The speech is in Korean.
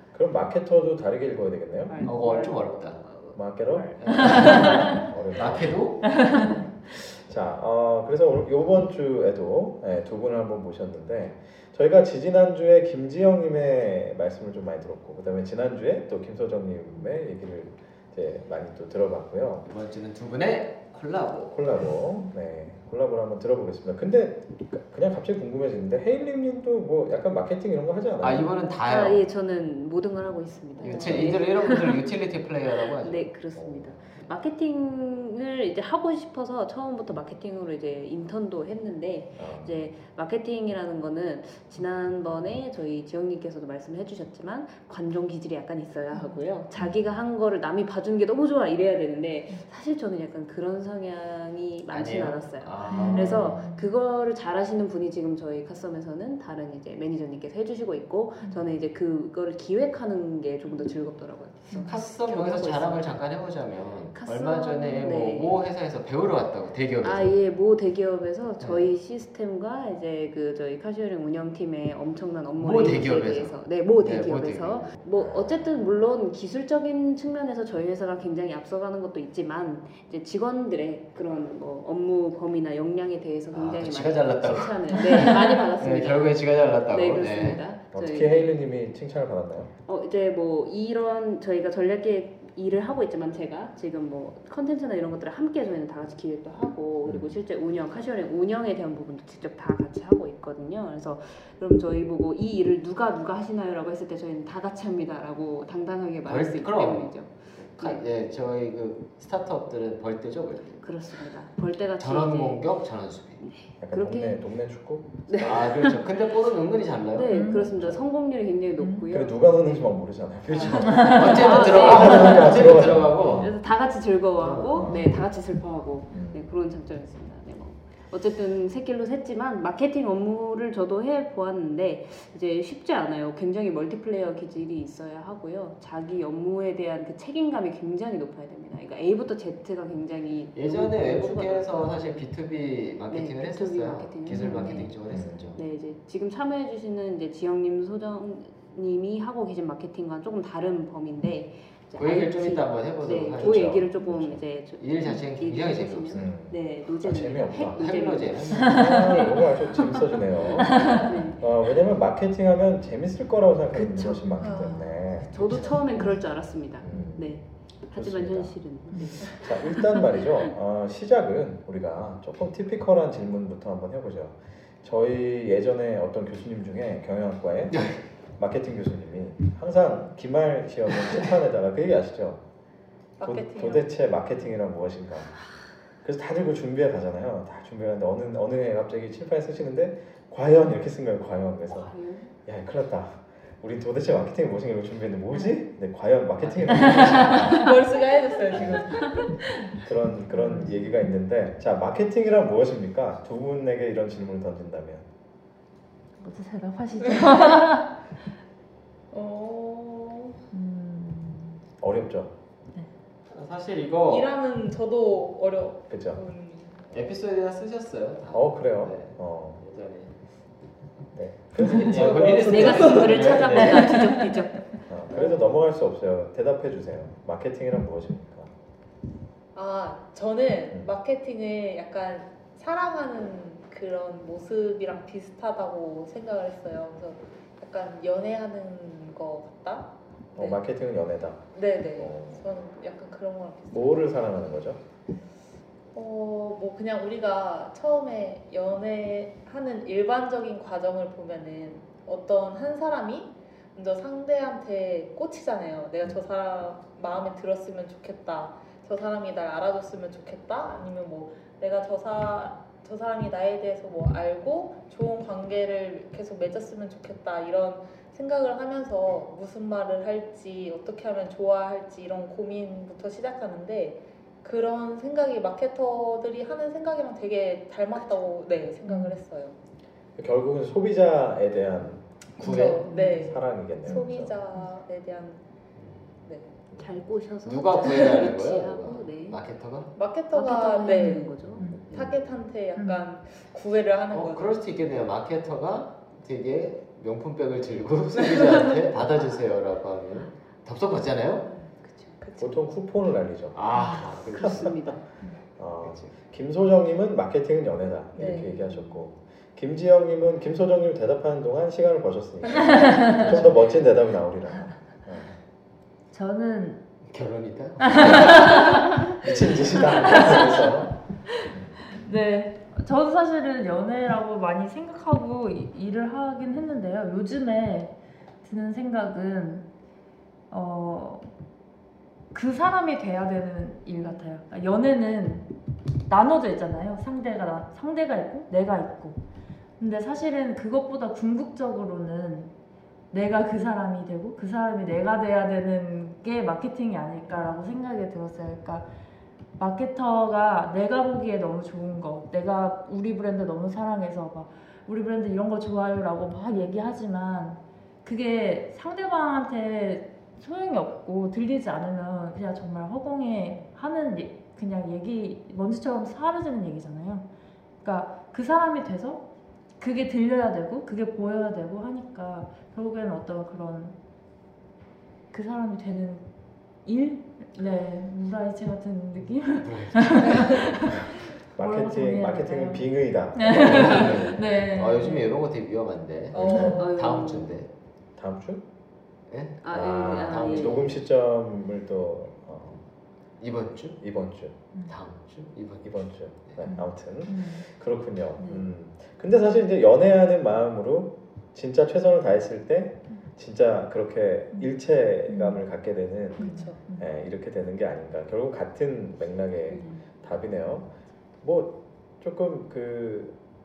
그럼 마케터도 다르게 읽어야 되겠네요. 어, 좀 어렵다. 마케터? 네. 어렵다. 마케도? 자, 어, 그래서 오늘 이번 주에도 네, 두 분을 한번 모셨는데 저희가 지지난주에 김지영님의 말씀을 좀 많이 들었고 그다음에 지난주에 또 김소정님의 얘기를 이제 많이 또 들어봤고요. 이번 주는 두 분의 콜라보. 콜라보, 네, 콜라보를 한번 들어보겠습니다. 근데 그냥 갑자기 궁금해지는데 헤일님도 뭐 약간 마케팅 이런 거 하지 않아요? 아 이번은 아, 다요. 예, 저는 모든 걸 하고 있습니다. 유틸, 이들 이런 분들 유틸리티 플레이어라고 하죠. 네, 그렇습니다. 마케팅을 이제 하고 싶어서 처음부터 마케팅으로 이제 인턴도 했는데 어, 이제 마케팅이라는 거는 지난번에 저희 지영님께서도 말씀해 주셨지만 관종 기질이 약간 있어야 하고요. 자기가 한 거를 남이 봐주는 게 너무 좋아 이래야 되는데 사실 저는 약간 그런 성향이 많지는? 않았어요. 아. 그래서 그거를 잘하시는 분이 지금 저희 카썸에서는 다른 이제 매니저님께서 해주시고 있고 저는 이제 그거를 기획하는 게 조금 더 즐겁더라고요. 카썸 경험하고 여기서 자랑을. 잠깐 해보자면 카썸, 얼마 전에 네. 뭐, 모 회사에서 배우러 왔다고 대기업에서 아, 예, 모 대기업에서 네. 저희 시스템과 이제 그 저희 카시어링 운영팀의 엄청난 업무 모 대기업에서? 대해서 네, 모 네, 모 대기업에서 뭐 어쨌든 물론 기술적인 측면에서 저희 회사가 굉장히 앞서가는 것도 있지만 이제 직원들의 그런 뭐 업무 범위나 역량에 대해서 아, 굉장히 또 많이. 칭찬을 네, 많이 네, 받았습니다. 결국에 지가 잘났다고 네, 그렇습니다. 어떻게 저희- 헤일리님이 칭찬을 받았나요? 어 이제 뭐 이런 저희가 전략계획 일을 하고 있지만 제가 지금 뭐 컨텐츠나 이런 것들을 함께 저희는 다 같이 기획도 하고 그리고 실제 운영 카시오링 운영에 대한 부분도 직접 다 같이 하고 있거든요. 그래서 그럼 저희 보고 이 일을 누가 누가 하시나요라고 했을 때 저희는 다 같이 합니다라고 당당하게 말할 수 있기. 때문이죠. 가- 예, 저희 그 스타트업들은 벌떼죠 벌떼 그렇습니다. 벌떼같이 전원 공격 전원 수비 약간 그렇게- 동네 동네 축구? 아 그렇죠 근데 볼은 은근히 잘 나요 네 음. 그렇습니다. 성공률이 굉장히 높고요. 그래 누가 넣는지 막 모르잖아요. 그렇죠 아, 어쨌든 네. 들어가고 어쨌든 들어가고 그래서 다 같이 즐거워하고 어. 네다 같이 슬퍼하고 음. 네, 그런 장점이 있습니다. 네, 뭐. 어쨌든 새길로 샜지만 마케팅 업무를 저도 해 보았는데 이제 쉽지 않아요. 굉장히 멀티플레이어 기질이 있어야 하고요. 자기 업무에 대한 그 책임감이 굉장히 높아야 됩니다. 그러니까 A부터 Z가 굉장히 예전에 외국에서 사실 B2B 마케팅을 네, B2B 했었어요 마케팅을 기술. 마케팅 쪽을 했었죠 네 이제 지금 참여해 주시는 이제 지영님 소정님이 하고 계신 마케팅과는 조금 다른 범인데 이제 그 얘기를 좀 이따 한번 해보도록 네, 하죠 그 얘기를 조금 그렇죠. 이제 저- 일 자체는 굉장히 재미없어요. 음. 네 아, 노잼 재미없다. 핵 노잼 핵노잼 아, 이거 아주 재밌어지네요. 네. 어, 왜냐면 마케팅하면 재밌을 거라고 생각하는. 것이 많기 아. 때문에. 저도 처음엔 그럴 줄 알았습니다. 음. 네. 하지만 좋습니다. 현실은 네. 자 일단 말이죠. 어, 시작은 우리가 조금 티피컬한 질문부터 한번 해보죠. 저희 예전에 어떤 교수님 중에 경영학과에 마케팅 교수님이 항상 기말 시험의 칠판에다가 그 얘기 아시죠? 도, 마케팅. 도대체 마케팅이란 무엇인가? 그래서 다들 그 준비해 가잖아요. 다 준비하는데 어느 어느 해 갑자기 칠판에 쓰시는데 과연 이렇게 쓴 거예요. 과연 그래서? 야 큰일 났다. 우린 도대체 마케팅이 무엇인가 이걸 준비했는데 뭐지? 네, 과연 마케팅이란 무엇인가? 벌스가 해줬어요 지금. 그런 그런 얘기가 있는데 자 마케팅이란 무엇입니까? 두 분에게 이런 질문을 던진다면 먼저 대답하시죠. 어... 음... 어렵죠, 사실 이거 일하는 저도 어려. 그렇죠? 음... 에피소드에다 쓰셨어요 다. 어 그래요. 네. 어, 예전에 네. 그래서 내가 네, 쓴 글을 네. 찾아보다 뒤적뒤적. 어, 그래도 넘어갈 수 없어요. 대답해 주세요. 마케팅이란 무엇입니까? 아 저는 음. 마케팅을 약간 사랑하는 그런 모습이랑 비슷하다고 생각을 했어요. 그래서 약간 연애하는 거 같다. 어, 네. 마케팅은 연애다. 네네. 어. 저는 약간 그런 거랑 비슷해요. 뭐를 사랑하는 거죠? 어, 뭐 그냥 우리가 처음에 연애하는 일반적인 과정을 보면은 어떤 한 사람이 먼저 상대한테 꽂히잖아요. 내가 저 사람 마음에 들었으면 좋겠다. 저 사람이 날 알아줬으면 좋겠다. 아니면 뭐 내가 저 사, 저 사람이 나에 대해서 뭐 알고 좋은 관계를 계속 맺었으면 좋겠다. 이런 생각을 하면서 무슨 말을 할지, 어떻게 하면 좋아할지 이런 고민부터 시작하는데 그런 생각이 마케터들이 하는 생각이랑 되게 닮았다고 네 생각을 했어요. 결국은 소비자에 대한 구애? 네. 사랑이겠네요. 소비자에 대한 네. 잘 꼬셔서 누가 잘 구애하는 거예요? 네. 마케터가? 마케터가 마케터가 네 거죠. 음. 타겟한테 약간 구애를 하는 어, 거죠. 그럴 수도 있겠네요. 마케터가 되게 명품백을 들고 소비자한테 받아주세요라고 하면. 그렇죠. 보통 쿠폰을 날리죠. 아, 그렇죠. 그렇습니다. 어. 김소정님은 마케팅은 연애다 이렇게 네. 얘기하셨고 김지영님은 김소정님 대답하는 동안 시간을 버셨으니까 좀 더 멋진 대답이 나오리라. 어, 저는 결혼이다. 미친 짓이다. 그래서 네 저도 사실은 연애라고 많이 생각하고 이- 일을 하긴 했는데요. 요즘에 드는 생각은 어 그 사람이 돼야 되는 일 같아요. 그러니까 연애는 나눠져 있잖아요. 상대가 나- 상대가 있고 내가 있고. 근데 사실은 그것보다 궁극적으로는 내가 그 사람이 되고 그 사람이 내가 돼야 되는 게 마케팅이 아닐까라고 생각이 들었어요. 그러니까 마케터가 내가 보기에 너무 좋은 거, 내가 우리 브랜드 너무 사랑해서 막 우리 브랜드 이런 거 좋아요라고 막 얘기하지만 그게 상대방한테 소용이 없고 들리지 않으면 그냥 정말 허공에 하는 예- 그냥 얘기 먼지처럼 사라지는 얘기잖아요. 그러니까 그 사람이 돼서 그게 들려야 되고 그게 보여야 되고 하니까 결국에는 어떤 그런 그 사람이 되는 일? 네, 무라이체 같은 느낌? 뭐라고 마케팅 마케팅은 될까요? 빙의다. 네. 아 요즘에 이런 거 되게 위험한데. 어. 아유. 다음 주인데. 다음 주? 예? 아, 아, 예, 아, 다음 예. 주 녹음 시점을 또 어, 이번 주? 이번 주, 다음 주? 이번 주? 이번 주. 네, 음. 아무튼 음. 그렇군요. 네. 음. 근데 사실 이제 연애하는 마음으로 진짜 최선을 다했을 때 진짜 그렇게 음. 일체감을 갖게 되는 그렇죠. 예, 이렇게 되는 게 아닌가. 결국 같은 맥락의 음. 답이네요. 뭐 조금 그